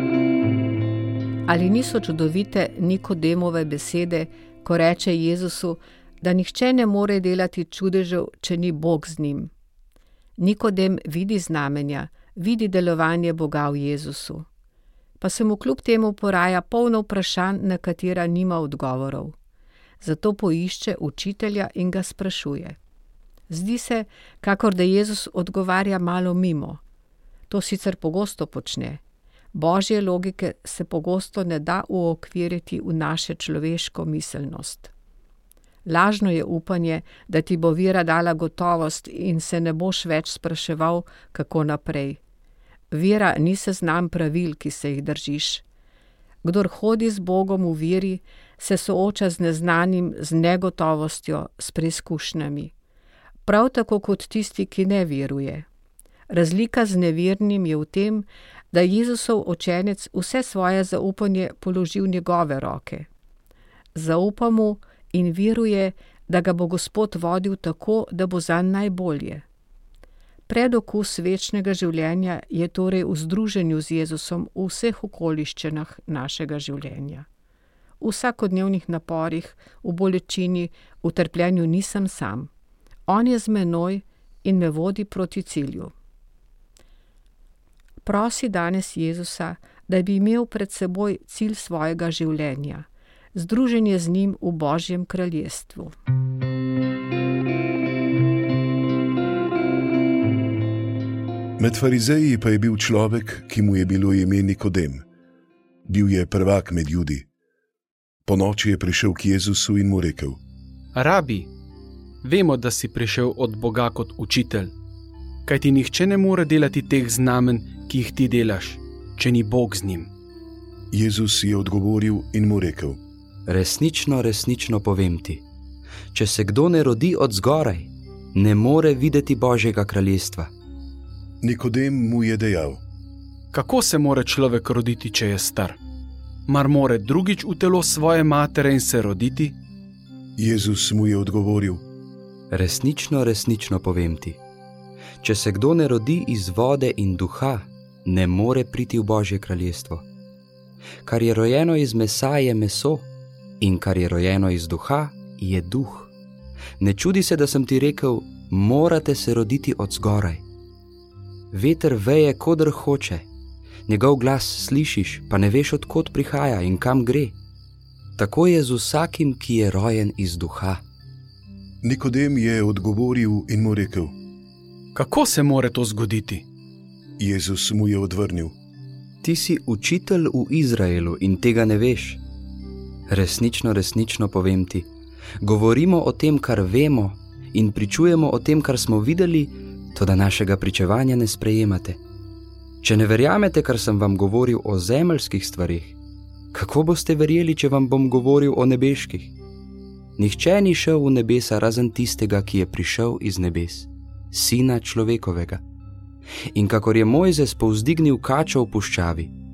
Ali niso čudovite Nikodemove besede, ko reče Jezusu, da nihče ne more delati čudežev, če ni Bog z njim? Nikodem vidi znamenja, vidi delovanje Boga v Jezusu. Pa se mu kljub temu poraja polno vprašanj, na katera nima odgovorov. Zato poišče učitelja in ga sprašuje. Zdi se, kakor da Jezus odgovarja malo mimo. To sicer pogosto počne. Božje logike se pogosto ne da uokviriti v naše človeško miselnost. Lažno je upanje, da ti bo vira dala gotovost in se ne boš več spraševal, kako naprej. Vera ni seznam pravil, ki se jih držiš. Kdor hodi z Bogom v veri, se sooča z neznanim, z negotovostjo, s preizkušnjami. Prav tako kot tisti, ki ne veruje. Razlika z nevernim je v tem, da Jezusov učenec vse svoje zaupanje položi v njegove roke. Zaupa mu in veruje, da ga bo Gospod vodil tako, da bo zanj najbolje. Predokus večnega življenja je torej v združenju z Jezusom v vseh okoliščinah našega življenja. V vsakodnevnih naporih, v bolečini, v trpljenju nisem sam. On je z menoj in me vodi proti cilju. Prosi danes Jezusa, da bi imel pred seboj cilj svojega življenja, združenje z njim v Božjem kraljestvu. Med farizeji pa je bil človek, ki mu je bilo ime Nikodem. Bil je prvak med ljudmi. Po noči je prišel k Jezusu in mu rekel: Rabi, vemo, da si prišel od Boga kot učitelj, kaj ti nihče ne more delati teh znamen, ki jih ti delaš, če ni Bog z njim. Jezus je odgovoril in mu rekel: Resnično, resnično povem ti, če se kdo ne rodi od zgoraj, ne more videti Božjega kraljestva. Nikodem mu je dejal: Kako se more človek roditi, če je star? Mar more drugič v telo svoje matere in se roditi? Jezus mu je odgovoril: Resnično, resnično povem ti, če se kdo ne rodi iz vode in duha, ne more priti v Božje kraljestvo. Kar je rojeno iz mesa, je meso, in kar je rojeno iz duha, je duh. Ne čudi se, da sem ti rekel, morate se roditi od zgoraj. Veter veje, kodr hoče, njegov glas slišiš, pa ne veš, odkot prihaja in kam gre. Tako je z vsakim, ki je rojen iz duha. Nikodem je odgovoril in mu rekel: Kako se more to zgoditi? Jezus mu je odvrnil: Ti si učitelj v Izraelu in tega ne veš. Resnično, resnično povem ti, govorimo o tem, kar vemo, in pričujemo o tem, kar smo videli, to da našega pričevanja ne sprejemate. Če ne verjamete, kar sem vam govoril o zemeljskih stvarih, kako boste verjeli, če vam bom govoril o nebeških? Nihče ni šel v nebesa razen tistega, ki je prišel iz nebes, sina človekovega. In kakor je Mojzes povzdignil kačo v puščavi,